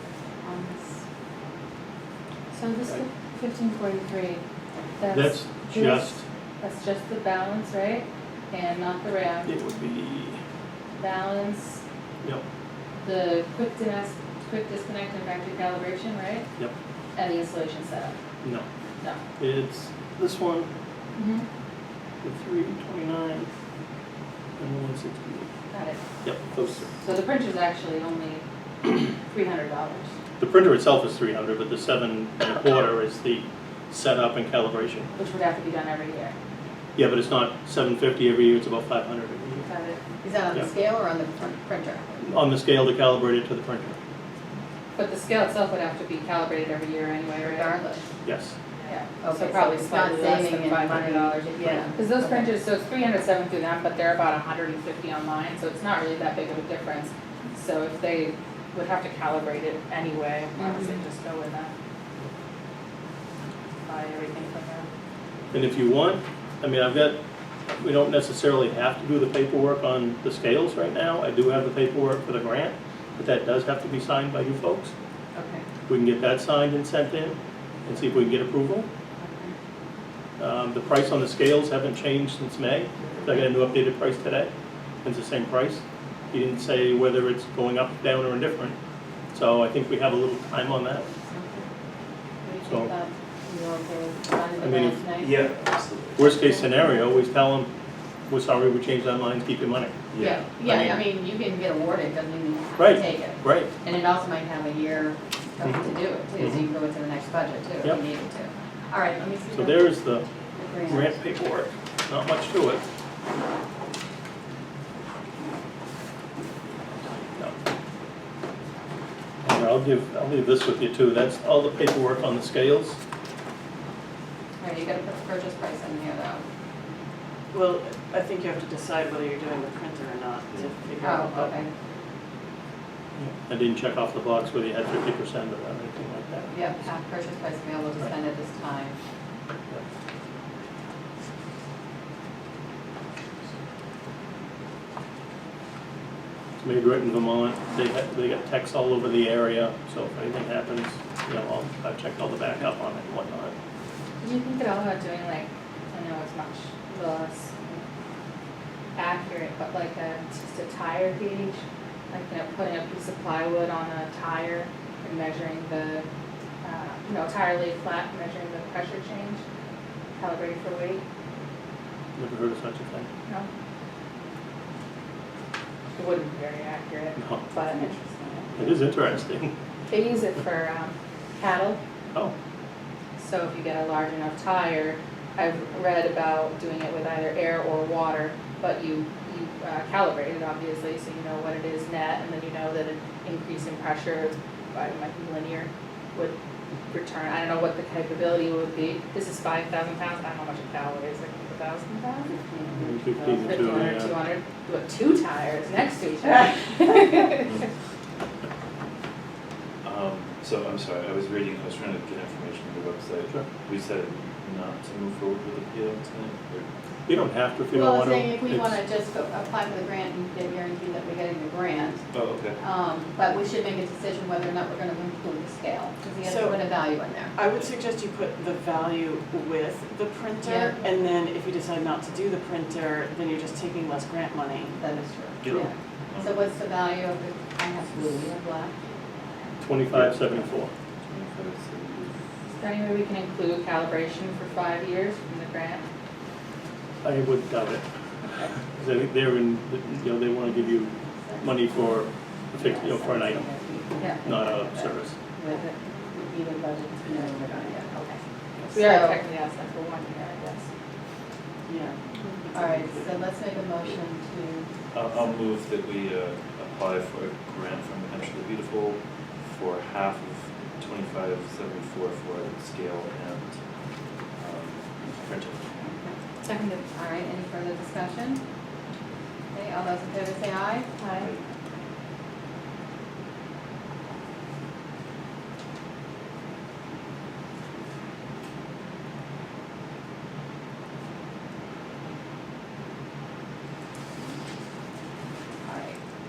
on this? So this fifteen forty-three, That's that's, just, that's just the balance, right? And not the RAM, it would be, balance, yep, the quick dis, quick disconnect and factory calibration, right? Yep. And the installation setup, no, no. it's this one, Mm-hmm. the three twenty-nine, and the one sixty-eight. Got it. Yep, those three. So the printer's actually only three hundred dollars. The printer itself is three hundred, but the seven and a quarter is the setup and calibration. Which would have to be done every year. Yeah, but it's not seven fifty every year, it's about five hundred every year. Got it. Is that on Yeah. the scale or on the pr- printer? On the scale to calibrate it to the printer, But the scale itself would have to be calibrated every year anyway, right? Regardless. yes. Yeah. Okay, So probably it's not slightly less saving than any five hundred dollars. money. Yeah. Because those Okay. printers, so it's three hundred seven through them, but they're about hundred and fifty online, so it's not really that big of a difference. So if they would have to calibrate it anyway, I would say just go with that. Buy everything from them. And if you want, I mean, I've got, we don't necessarily have to do the paperwork on the scales right now. I do have the paperwork for the grant, but that does have to be signed by you folks. Okay. We can get that signed and sent in and see if we can get approval. Um, The price on the scales haven't changed since May. I got a new updated price today. It's the same price. He didn't say whether it's going up, down, or indifferent. So I think we have a little time on that. What do you think So- about, you okay with signing the I mean, grant tonight? Yeah, absolutely. Worst case scenario, we tell them, we're sorry, we changed our minds, keep your money. Yeah. Yeah, I mean, you can get awarded, doesn't mean you have Right. to take it. Right. And it also might have a year of- to Mhm. do it too, so you can go into the next budget too, if Yep. you needed to. All right, let me see. So the- there is the the grant. grant paperwork, not much to it. No. And I'll give, I'll leave this with you too, that's all the paperwork on the scales. All right, you gotta put the purchase price in here though. Well, I think you have to decide whether you're doing the printer or not to figure out. Oh, okay, I didn't check off the box whether you had fifty percent or anything like that. yep, half purchase price available to spend at this time. It's made right in Vermont, they had, they got texts all over the area, so if anything happens, you know, I'll, I've checked all the backup on it and whatnot. Do you think at all about doing like, I know it's much less accurate, but like a, just a tire gauge? Like, you know, putting a piece of plywood on a tire and measuring the, uh, you know, tire lay flat, measuring the pressure change, calibrated for weight, Never heard of such a thing. no? It wouldn't be very accurate, No, but interesting. it is interesting. They use it for um, cattle Oh, So if you get a large enough tire, I've read about doing it with either air or water, but you, you uh, calibrate it obviously, so you know what it is net, and then you know that an increase in pressure by, it might be linear would return, I don't know what the capability would be. This is five thousand pounds, I don't know how much a cow weighs, like a thousand pounds? fifteen to two, Fifteen hundred, two yeah. hundred, but two tires next to each other. Um, so I'm sorry, I was reading, I was trying to get information from the website. Sure. We said not to move forward with appeal tonight, You don't have to if you don't Well, want I'm to. saying if we wanna just go apply for the grant and get guaranteed that we're getting the grant, or? Oh, okay. um, but we should make a decision whether or not we're gonna include the scale, because you have to So- put a value in there. I would suggest you put the value with the printer, Yeah. and then if you decide not to do the printer, then you're just taking less grant money. That is Get true. it. Yeah. So what's the value of the, I have blue, you have black? Twenty-five seventy-four. Twenty-five, so Is there any way we can include calibration for five years from the grant? I would doubt it. Because I think they're in, you know, they want to give you money for, a fix- you know, for an item, Yeah. not a service. With it, even budgets, you know, we're gonna get, okay. We are So- technically outside for one year, I guess. Yeah. All right, so let's make a motion to, I'll, I'll move that we, uh, apply for a grant from the Hampshire the Beautiful for half of twenty-five seventy-four for scale and, um, printer. Second. all right, any further discussion? Okay, all those in favor say aye? Hi. Like,